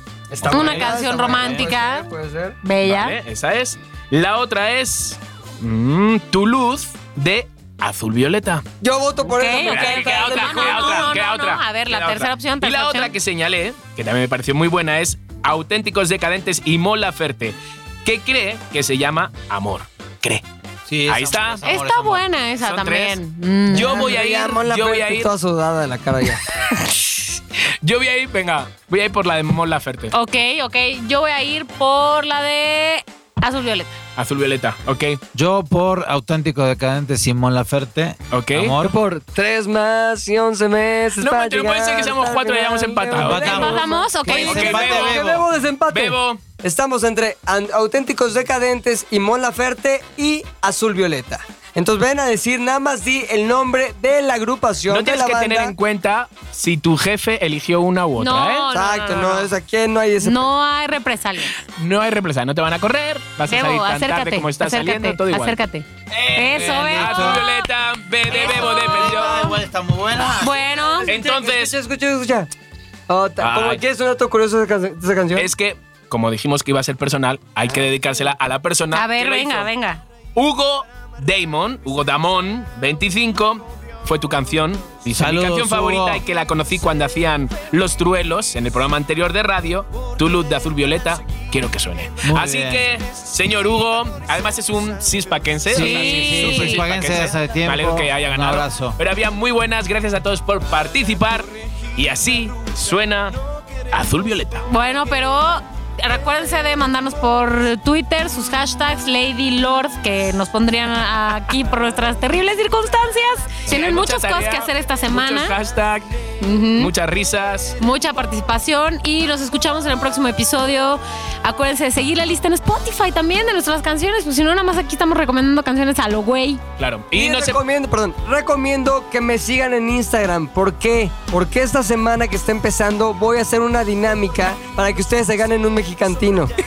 Está Una buena, canción está buena. romántica. Puede ser, puede ser. Bella. Vale, esa es. La otra es mm, Tu luz de Azul Violeta. Yo voto por Ok, eso. ok, porque ok, es la ok, mejor. no, no, no, ¿Qué no, otra? no. A ver, ¿Qué la tercera opción, Y tercera la otra opción. que señalé, que también me pareció muy buena, es Auténticos Decadentes y Mola Ferte, que cree que se llama Amor. Cree. Sí, Ahí es está. amor, es amor, Está es amor. buena esa Son también. Mm. Yo voy a ir, Ya, Mon yo voy a Laferte, ir, Toda sudada de la cara ya. yo voy a ir, venga, voy a ir por la de Mon Laferte. Ok, ok. Yo voy a ir por la de Azul Violeta. Azul Violeta, ok, Yo por auténtico decadente Simón Laferte. ok. Amor por. Tres más y once meses. No, para manches, no puede ser que llegar seamos hasta cuatro y el hayamos final. empatado. Empatamos. ¿Empatamos? Ok. Bueno, ok. Desempate, Bebo. Que Bebo desempate. Bebo, Estamos entre an- auténticos decadentes y Mon Laferte y Azul Violeta. Entonces ven a decir, nada más di el nombre de la agrupación no de tienes la que banda. tener en cuenta si tu jefe eligió una u otra, No, ¿eh? no, Exacto, no, no, no, no. es aquí no hay ese... No hay represalia. No hay represa, no te van a correr, vas a salir Bebo, tan acércate. tarde como estás acércate, saliendo, todo igual. acércate. Eso, Eh, Azul Bebo. Violeta, B de Bebo, de Ah, Pello. igual está muy buena. Ah, Bueno, Entonces, Escucha, escucha, escucha. Oh, ta- ¿Cómo Ay. quieres un dato curioso de, esa can- de esa canción? es que, como dijimos que iba a ser personal, hay que dedicársela a la persona. Ah. a ver, que lo venga, hizo. venga. Hugo Damon, Hugo Damon, 25, fue tu canción. Dice, Saludos, mi canción favorita Hugo. y que la conocí cuando hacían Los Truelos en el programa anterior de radio, Tu Luz de Azul Violeta, quiero que suene. Muy Así bien. que, señor Hugo, además es un cispaquense. Sí, sí, es un sí, cispaquense de hace tiempo. Me alegro que haya Un ganado. abrazo. Pero había muy buenas, gracias a todos por participar. Y así suena Azul Violeta. Bueno, pero recuérdense de mandarnos por Twitter sus hashtags Lady Lord que nos pondrían aquí por nuestras terribles circunstancias. Tienen Hay mucha muchas cosas tarea, que hacer esta Muchos semana, Mm. hashtags, muchas risas. mucha participación y nos escuchamos en el próximo episodio. Acuérdense de seguir la lista en Spotify también de nuestras canciones, pues si no, nada más aquí estamos recomendando canciones a lo güey. Claro. Y, Y no se recomiendo, perdón, recomiendo que me sigan en Instagram. ¿Por qué? Porque esta semana que está empezando voy a hacer una dinámica para que ustedes se ganen un mexicantino.